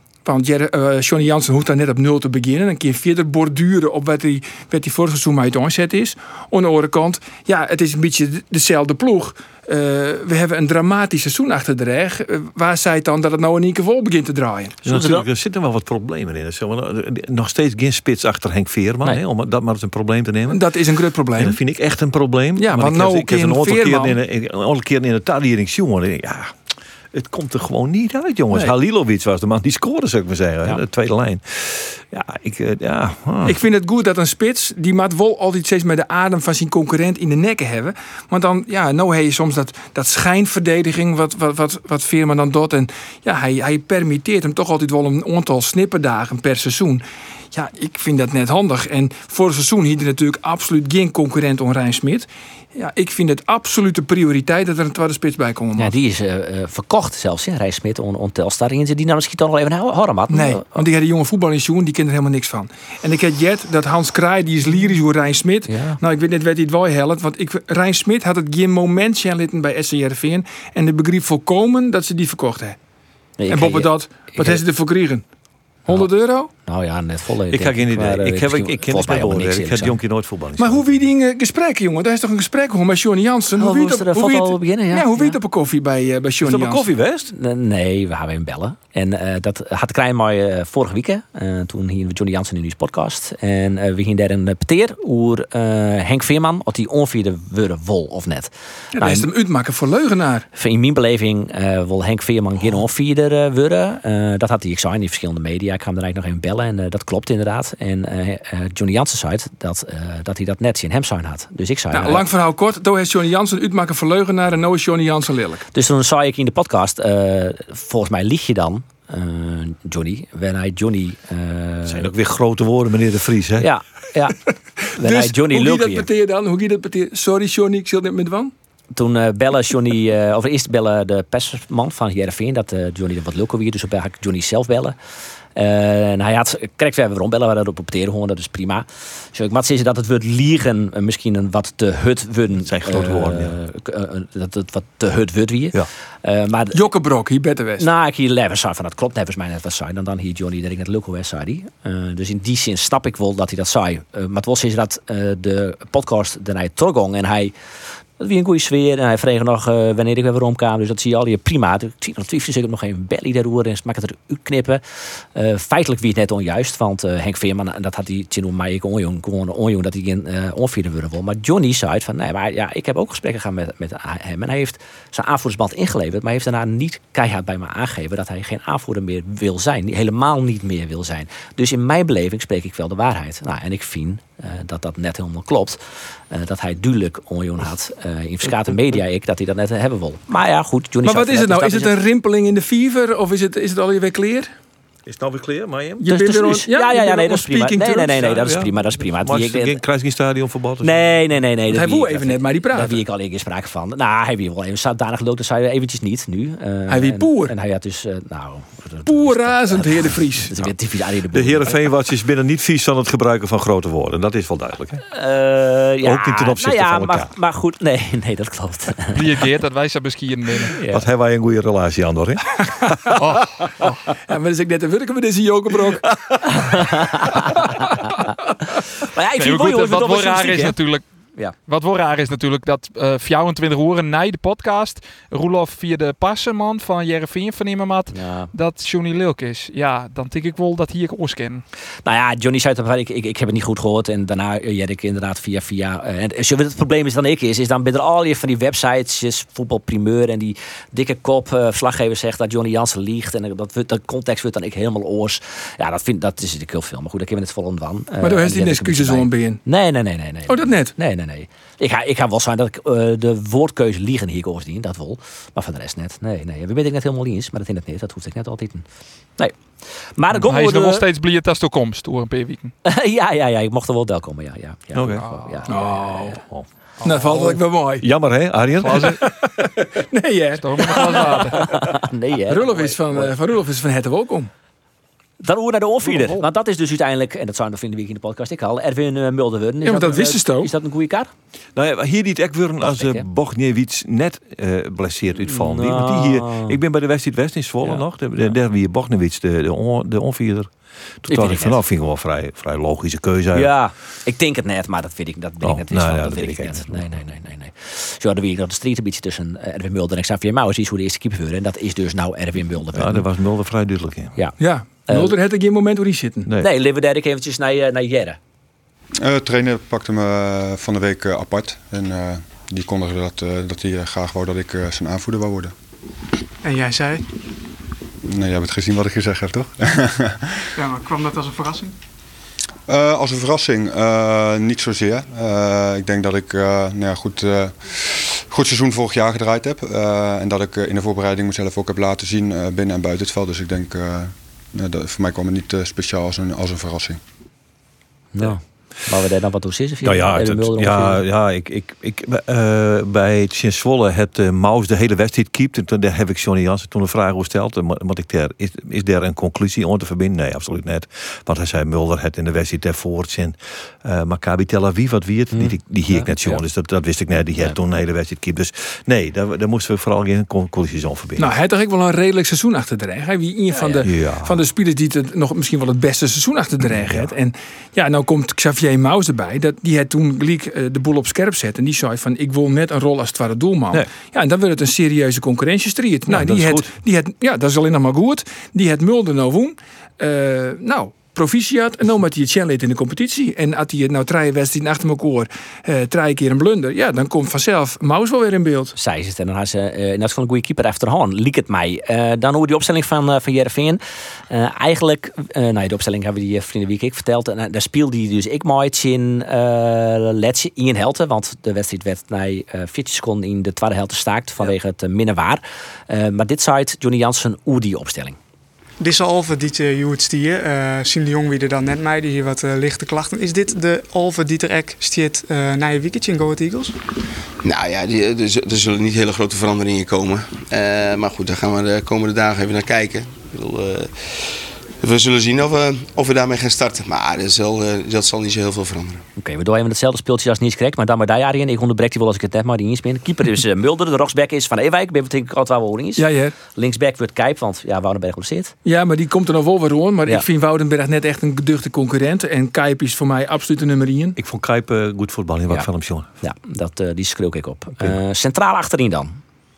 Want uh, Johnny Jansen hoeft daar net op nul te beginnen. Dan kun je verder borduren op wat hij, wat hij vorig seizoen uit onzet is. Aan de andere kant, ja, het is een beetje dezelfde ploeg. Uh, we hebben een dramatisch seizoen achter de rug. Uh, waar zei het dan dat het nou in één keer vol begint te draaien? Dus natuurlijk, er zitten wel wat problemen in. Nog steeds geen spits achter Henk Veerman, nee. om dat maar als een probleem te nemen. Dat is een groot probleem. En dat vind ik echt een probleem. Ja, want ik nou heb, ik heb een aantal keer in, een keer in de tardiering jongen. Ja, het komt er gewoon niet uit, jongens. Nee. Halilovic was de man die scoorde, zou ik maar zeggen. Ja. De tweede lijn. Ja, ik, ja. Oh. ik vind het goed dat een spits, die maat wel altijd steeds met de adem van zijn concurrent in de nekken hebben. Want dan, ja, nou heb je soms dat, dat schijnverdediging wat, wat, wat, wat Veerman dan doet. En ja, hij, hij permitteert hem toch altijd wel een aantal snipperdagen per seizoen. Ja, ik vind dat net handig. En voor het seizoen hier natuurlijk absoluut geen concurrent om Rijn Smit. Ja, ik vind het absolute prioriteit dat er een tweede spits bij komt. Ja, die is uh, uh, verkocht zelfs, hè, Rijn Smit, on, on Telstar. Die nou misschien toch nog even horen, Matt. Nee, want die had een jonge voetbalinstituut, die kent er helemaal niks van. En ik heb Jet, dat Hans Kraai, die is lyrisch hoe Rijn Smit. Ja. Nou, ik weet net wat hij het wel helpt. Want ik, Rijn Smit had het geen momentje litten bij SCRV. En de begrip volkomen dat ze die verkocht hebben. Nee, en boven dat, wat hebben ze ervoor gekregen? 100 nou, euro? Nou ja, net volledig. Ik heb geen idee. Maar, uh, ik, heb, ik, ik ken het bij niks. Ik heb Jonkie nooit voetballen. Maar hoe wie die uh, gesprekken, jongen? Daar is toch een gesprek gewoon met Johnny Jansen? Oh, hoe wie het, hoe wie beginnen, ja. ja, hoe wie ja. op een koffie bij, uh, bij Johnny Jansen? Is dat een koffie best? Nee, we hebben hem bellen. En uh, dat had Krijn mooi uh, vorige week. Uh, toen hier Johnny Jansen in uw podcast. En we gingen daar een peteer over Henk Veerman. Of die onvierde worden wol of net. Ja, nou, is hem uitmaken voor leugenaar. In mijn beleving wil Henk Veerman geen onvierder worden. dat had hij ik in die verschillende media. Ik ga hem er eigenlijk nog even bellen. En dat klopt inderdaad. En uh, uh, Johnny Jansen zei dat, uh, dat hij dat net in hem zijn had. Dus ik zei... Nou, lang verhaal kort. Toen heeft Johnny Jansen uitmaken voor leugenaar en nu is Johnny Jansen lelijk. Dus toen zei ik in de podcast, volgens mij lieg je dan, Johnny, wanneer hij Johnny... Het zijn ook weer grote woorden, meneer De Vries, hè? Ja, ja. dus hij Johnny hoe dat beteer dan? Hoe dat beteer? Sorry Johnny, ik zit net met wan. Toen uh, bellen Johnny, uh, of eerst bellen de persman van Jereveen, dat uh, Johnny wat leuker weer, dus op eigenlijk Johnny zelf bellen. Uh, en hij had, kijk, we hebben waarom bellen we dat op opteren gewoon, dat is prima. Zo, ik moet zeggen dat het woord liegen uh, misschien een wat te hut worden. Het zijn grote woorden, ja. uh, dat het wat te hut wordt weer. Ja. maar Jokkebrok, hier beter west. Nou, ik hier leven zei van dat klopt nevens mij net wat zei. Dan dan hier Johnny dat ik het leuke was zei hij. dus in die zin snap ik wel dat hij dat zei. maar het was is dat de podcast daarna teruggang en hij wie een goede sfeer. En hij vreeg nog uh, wanneer ik weer waarom kwam. Dus dat zie je al je prima. Ik zie nog twijfels ik nog even belly daarover en maak het er knippen. Uh, feitelijk wie het net onjuist. Want uh, Henk Veerman, dat had hij toen mij ik onjong, gewoon onjong dat hij geen uh, onvierde wilde wil. Maar Johnny zei van nee, maar ja, ik heb ook gesprekken gehad met, met hem. En hij heeft zijn aanvoerdersband ingeleverd. Maar hij heeft daarna niet keihard bij me aangegeven dat hij geen aanvoerder meer wil zijn. Helemaal niet meer wil zijn. Dus in mijn beleving spreek ik wel de waarheid. Nou, en ik vind uh, dat dat net helemaal klopt. Uh, dat hij duidelijk onjoen had. Uh, in verschillende media ik dat hij dat net hebben wil. Maar ja, goed. Johnny maar wat is het nou? Is het een rimpeling in de fever? Of is het, is het alweer weer clear? Is het alweer clear, maar je dus, dus, dus, ja, ja, ja, ja, nee, dat is prima. Nee, nee, nee, nee, dat is prima, dat is prima. Maar je krijgt geen stadionverbod? Nee, nee, nee, nee. Hij wil even net maar die praten. Daar wie ik al in sprake van. Nou, hij wil wel even zodanig geloot, dat zei hij eventjes niet nu. Uh, hij wie poer. En hij had dus, uh, nou... Poer razend, heer de Vries. De heren Veenwatjes binnen niet vies van het gebruiken van grote woorden. Dat is wel duidelijk, hè? Uh, ja, Ook niet ten opzichte nou ja, van elkaar. Maar, maar goed, nee, nee, dat klopt. Liegeert dat wij ze misschien binnen. Wat hebben wij een goede relatie aan, hoor, hè? oh. Ja, maar dus ik net te werken met deze jokerbrok. maar ja, ik vind nee, goed, wat wel raar is natuurlijk Ja. Wat wel raar is natuurlijk dat eh 24 uur na de podcast Roelof via de passenman van Jereveen vernemen had Ja. dat Johnny Lilk is. Ja, dan denk ik wel dat hier ik oors ken. Nou ja, Johnny zei het, ik, ik, ik heb het niet goed gehoord. En daarna uh, ik inderdaad via via. eh, en als je weet het probleem is dan ik is, is dan ben er al je van die websites, voetbalprimeur en die dikke kop eh, verslaggever zegt dat Johnny Jansen liegt. En dat, dat context wordt dan ik helemaal oors. Ja, dat, vind, dat is natuurlijk heel veel. Maar goed, daar kunnen we het volgende van. Maar heeft hij die heb excuses om bij. Nee, nee, nee, nee, nee. Oh, dat net? Nee, nee, nee. Ik ga, ik ga wel zijn dat ik eh, de woordkeuze liegen hier koos dien, dat wel. Maar voor de rest net. Nee, nee. We ben ik net helemaal eens, maar dat in het niet. Dat hoeft ik net altijd. Nee. Maar dan Hij komen is we nog wel steeds blij als de komst door een paar weken. ja, ja, ja. Ik mocht er wel wel komen, ja. ja, ja Oké. Ja. Oh. Nou, dat valt ook wel mooi. Jammer hè, Arjen? Nee, hè? Toch met een glas water. Nee, hè. Roelof is van, eh, van is van het welkom. Dan hoe naar de. Oh, oh. Want dat is dus uiteindelijk, en dat zou nog in de week in de podcast ik al, Erwin uh, Mulder worden. Is Ja, maar dat wisten ze eh, toch? Is dat een goede kaart? Nou ja, hier die het ook weer als uh? Bogniewicz net eh blesseerd uitvallen. Die- Want die Nou. hier, ik ben bij de Wedstrijd West in Zwolle Ja. nog. Daar daar wie Bogniewicz de, de, on, de onvierder. Toen vind dacht ik ik van, net. nou, vind ik wel vrij, vrij logische keuze. Ja, ik denk het net, maar dat weet ik, dat ben Oh, ik net nou ja, dat dat weet ik net. niet. Nee, nee, nee, nee, nee. Zo hadden we hier nog de street een beetje tussen Erwin Mulder en Xavier Mouwers. Is hoe de eerste keeper. En dat is dus nou Erwin Mulder. Ja, daar was Mulder vrij duidelijk in. ja. Ja, Mulder had ik geen moment waar die zitten. Nee. Nee, leven we daar eventjes naar, eh, naar Jerre. Eh, de trainer pakte me eh, van de week apart. En eh, die kondigde dat, eh, dat hij graag wou dat ik eh, zijn aanvoerder wou worden. En jij zei? Nee, jij hebt het gezien wat ik gezegd heb, toch? Ja, maar kwam dat als een verrassing? Eh, als een verrassing, eh, niet zozeer. Eh, ik denk dat ik eh, nou ja, goed, eh, goed seizoen vorig jaar gedraaid heb. Eh, en dat ik in de voorbereiding mezelf ook heb laten zien eh, binnen en buiten het veld. Dus ik denk, eh, nou, voor mij kwam het niet eh, speciaal als een, als een verrassing. Nou, waar we daar dan wat over zitten. Nou ja, het- het- ja, ja, ik, ik, ik, eh, bij het Sint Zwolle het uh, Maus de hele wedstrijd keept. En toen daar heb ik Johnny Jansen toen een vraag gesteld. En Moet ik daar, is, is daar een conclusie om te verbinden? Nee, absoluut niet. Want hij zei Mulder het in de wedstrijd daarvoor zijn. Uh, Maccabi Tel Aviv, wat wie het, die, die, die hier ik net jongen. Dus dat, dat wist ik net. Die had toen een hele wedstrijd keept. Dus nee, daar, daar moesten we vooral geen conclusies om verbinden. Nou, hij had toch ook wel een redelijk seizoen achter de rug. Hij wie een van de, Ja. van de spelers die het nog misschien wel het beste seizoen achter de rug had. En ja, nou komt Xavier Maus erbij. Dat, die had toen gelijk eh, de boel op scherp zet. En die zei van, ik wil net een rol als het ware doelman. Nee. Ja, en dan werd het een serieuze concurrentiestrijd. nou, dat die goed. die had, ja, dat is alleen nog maar goed. Die had Mulder nou woen. Eh, nou, proficiat. En dan moet hij het in de competitie. En als hij het nou drie wedstrijden achter elkaar eh drie keer een blunder. Ja, dan komt vanzelf Maus wel weer in beeld. Zij is het en dan had ze uh, van een goede keeper achterhand, liek het mij. Uh, dan hoe die opstelling van, uh, van Jereveen. Uh, eigenlijk, uh, nou, de opstelling hebben die vrienden week ik verteld. En uh, daar speelde hij dus ik mooi in uh, Letje in Helte. Want de wedstrijd werd na uh, 40 seconden in de tweede helte staakt vanwege het uh, minder waar. Uh, maar dit zei Johnny Jansen hoe die opstelling. Deze Alve die je stier, uh, Sien de Jong wie er dan net mij, die hier wat uh, lichte klachten. Is dit de Alve die er ek stiert uh, na je weekendje in Go Eagles? Nou ja, die, er, er, zullen niet hele grote veranderingen komen. Maar goed, daar gaan we de komende dagen even naar kijken. Ik bedoel, we zullen zien of we, of we daarmee gaan starten. Maar dat zal, uh, dat zal niet zo heel veel veranderen. Oké, okay, we doen even hetzelfde speeltje als Niels Krek. Maar dan maar daar Arjen. Ik onderbreek die wel als ik het net maar die eens ben. Keeper is uh, Mulder. De rechtsback is Van Ewijk. Ben ik altijd wel eens. Ja, ja. Linksback wordt Kijp, want ja, Woudenberg zit. Ja, maar die komt er nog wel weer rond. Maar Ja. ik vind Woudenberg net echt een geduchte concurrent. En Kijp is voor mij absoluut een nummer 1. Ik vond uh, goed voetbal in wat Ja. van hem jongen. Ja, dat, uh, die schreeuw ik op. Uh, centraal achterin dan.